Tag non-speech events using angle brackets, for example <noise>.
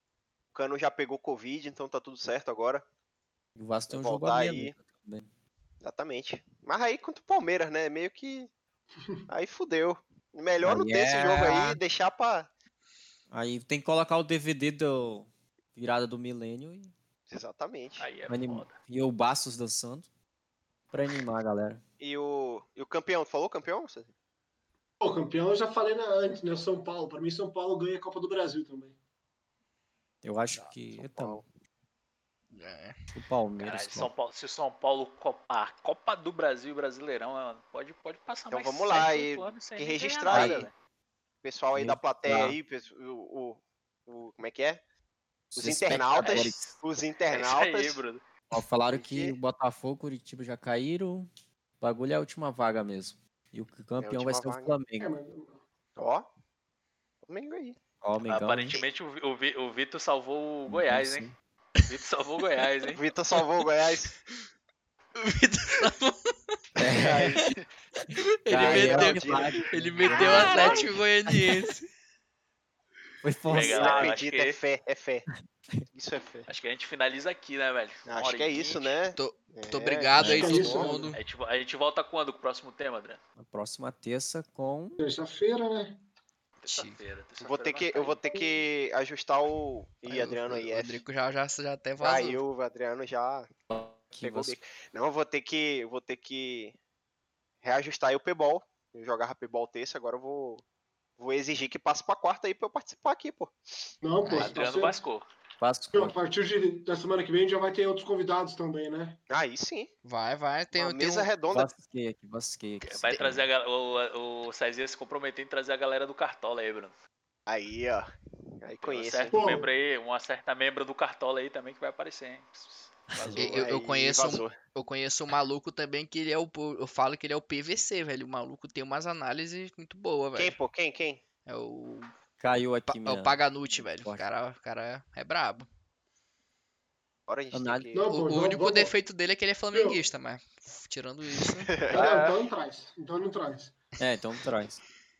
O Cano já pegou Covid, então tá tudo certo agora. O Vasco tem um Vou jogo a voltar menos. também. Exatamente. Mas aí contra o Palmeiras, né? Meio que. <laughs> Aí fudeu. Melhor não Aí ter esse é- jogo aí, deixar pra. Aí tem que colocar o DVD do Virada do Milênio e, Exatamente. Aí é anim- foda. e o Bastos dançando pra animar a galera. E o, e o campeão, tu falou campeão? Pô, campeão, eu já falei na, antes, né? São Paulo. Pra mim, São Paulo ganha a Copa do Brasil também. Eu acho que. São Então, <laughs> É. o Palmeiras. Caralho, São Paulo, se o São Paulo copar a Copa do Brasil e Brasileirão, mano, pode, pode passar Então mais vamos lá, sete, e oito anos sem que ninguém ganhar registrar nada, aí. velho. Pessoal aí da Eita. plateia aí, pes- o, o, o- Como é que é? Os internautas. espectadores. Os É isso aí, internautas. Bruno. Ó, falaram Porque- que o Botafogo e o Curitiba já caíram. O bagulho é a última vaga mesmo. E o campeão vai última ser o vaga. É, Flamengo. mas Ó. Domingo aí. Ó, o Mengão. Aparentemente o Vi- o, Vi- o Vitor salvou o Então, Goiás, sim. hein? O Vitor salvou o Goiás, hein? Vitor salvou o <laughs> Goiás. <laughs> É. Ele Cara, meteu- realidade. é Ele meteu o Atlético Goianiense. <laughs> Foi Não forçado. Legal. acredita, acho que- é fé, é fé. Isso é fé. Acho que a gente finaliza aqui, né, velho? Uma Acho hora que é e isso, vinte. né? Tô- É, Muito obrigado acho aí que é todo isso, né? mundo. A gente, a gente volta quando com o próximo tema, Adriano? Na próxima terça com. Terça-feira, né? Terça-feira. terça-feira Vou ter nós que, tá eu aí. vou ter que ajustar o. Ih, Aí o- Adriano o aí, F. Rodrigo já, já, já até vazou. Caiu, o Adriano já Que pegou o você- bico. Não, eu vou ter que. eu Vou ter que reajustar aí o Pebol. Eu jogava Pebol terça, agora eu vou. Vou exigir que passe pra quarta aí pra eu participar aqui, pô. Não, pô. se Adriano você- Bascou. Vasco A partir de- da semana que vem já vai ter outros convidados também, né? Aí sim. Vai, vai. Tem, uma tem mesa um- redonda. Vasquei aqui, vasquei aqui. Vai trazer a, gal- o, o Cezinha se comprometeu em trazer a galera do Cartola aí, Bruno. Aí, ó. Aí Um conheço. certo Pô. membro aí, uma certa membro do Cartola aí também que vai aparecer, hein? Eu- eu- eu Aí conheço um- vazou. Eu conheço um maluco também que ele é o. po- Eu falo que ele é o PVC, velho. O maluco tem umas análises muito boas, Quem, velho. pô? Quem? Quem? É o. Caiu Pa- aqui, É minha. o Paganucci, velho. O Forte. cara, o cara é brabo. Agora a gente tem Análise. que... Não, O, pô, o vamos- único vamos- defeito dele é que ele é flamenguista, mas tirando isso. Ah, não, então não traz. Então não traz. É, então traz.